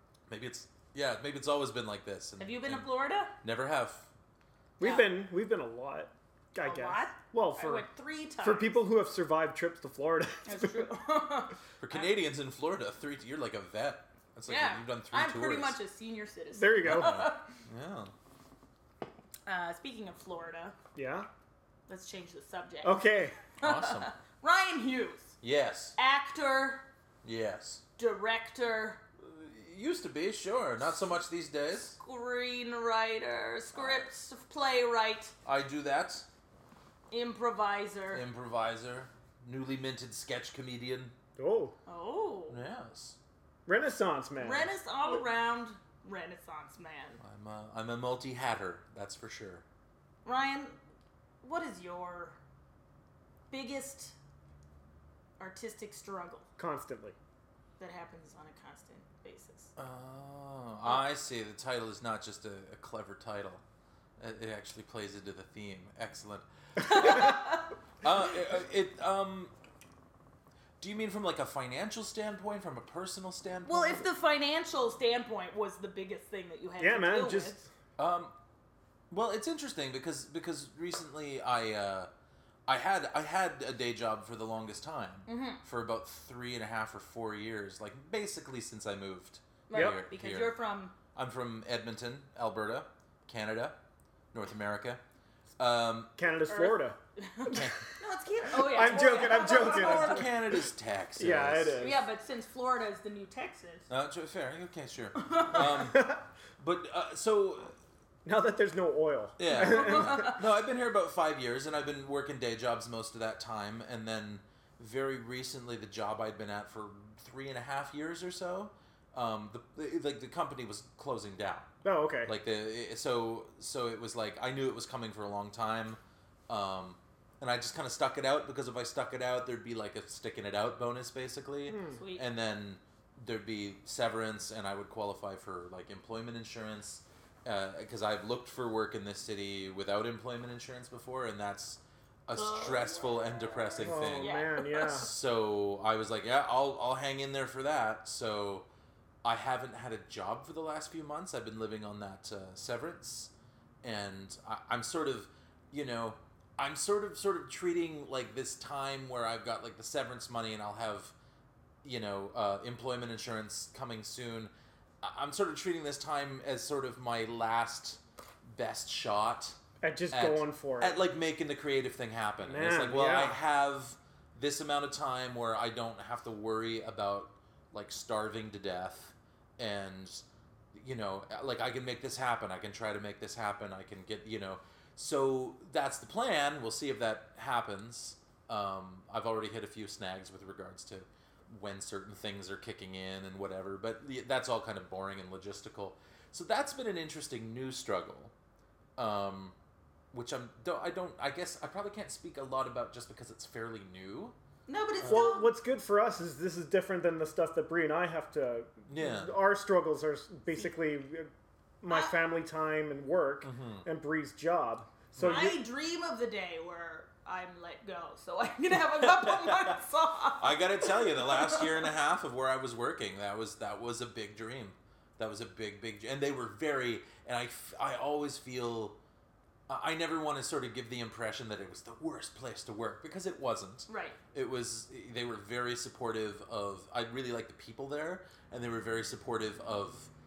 maybe it's yeah, maybe it's always been like this. and- have you been to and Florida? Never have. we've Yeah. been we've been a lot. I A guess. lot? Well, I for went three times. for people who have survived trips to Florida, that's true. For Canadians in Florida, three you're like a vet. That's like yeah, you've done 3 I'm tours. pretty much a senior citizen. there you go. yeah. Yeah. Uh, speaking of Florida, Yeah. let's change the subject. Okay. Awesome. Ryan Hughes, Yes. actor, Yes. director, Used to be, sure. Not so much these days. screenwriter, scripts playwright, I do that. improviser. Improviser, newly minted sketch comedian. Oh, oh, Yes. Renaissance man. Renaissance all around Renaissance man. I'm a, I'm a multi hatter, that's for sure. Ryan, what is your biggest artistic struggle Constantly. that happens on a constant basis? Oh, I see. The title is not just a, a clever title, it, it actually plays into the theme. Excellent. uh, it, it, um, do you mean from like a financial standpoint, from a personal standpoint? Well, if the financial standpoint was the biggest thing that you had Yeah, to man. deal Just with, Um, well, it's interesting because because recently I uh, I had I had a day job for the longest time Mm-hmm. for about three and a half or four years, like basically since I moved right, here. because here. you're from I'm from Edmonton, Alberta, Canada, North America. Um, Canada's Earth. Florida. no, it's Canada. Oh yeah. I'm it's Florida. joking, I'm joking, I'm Florida. joking. Canada's Texas. Yeah, it is. Yeah, but since Florida is the new Texas, Uh, ju- fair. Okay, sure. Um, but uh, so Now that there's no oil. yeah, no, I've been here about five years, and I've been working day jobs most of that time, and then very recently, the job I'd been at for three and a half years or so, um, the like the company was closing down. Oh, okay. Like the it- so so it was like I knew it was coming for a long time, um, and I just kind of stuck it out because if I stuck it out, there'd be like a sticking it out bonus Hmm. basically sweet. and then there'd be severance and i would qualify for like employment insurance because i've looked for work in this city without employment insurance before and that's a Oh. stressful and depressing oh thing Yeah. man, yeah. so i was like yeah I'll, I'll hang in there for that so i haven't had a job for the last few months i've been living on that uh, severance and I, i'm sort of you know i'm sort of sort of treating like this time where i've got like the severance money and i'll have you know, uh, employment insurance coming soon. I- I'm sort of treating this time as sort of my last best shot And just at- going for it. at like making the creative thing happen. and it's Man, like, well, I yeah. have this amount of time where I don't have to worry about like starving to death and you know, like I can make this happen. I can try to make this happen. I can get, you know. So that's the plan. We'll see if that happens. Um, I've already hit a few snags with regards to when certain things are kicking in and whatever, but the- that's all kind of boring and logistical. So that's been an interesting new struggle. Um, which I'm don't I don't I guess I probably can't speak a lot about just because it's fairly new. no, but it's still. well, what's good for us is this is different than the stuff that Brie and I have to. Yeah. Our struggles are basically uh, my I- family time and work, Mm-hmm. and Bree's job. So I you, dream of the day where I'm let go, so I'm gonna have a couple months off. I gotta tell you, the last year and a half of where I was working, that was that was a big dream. That was a big, big, and they were very. And I, f- I always feel, I I never want to sort of give the impression that it was the worst place to work because it wasn't. Right. It was. They were very supportive of. I really liked the people there, and they were very supportive of,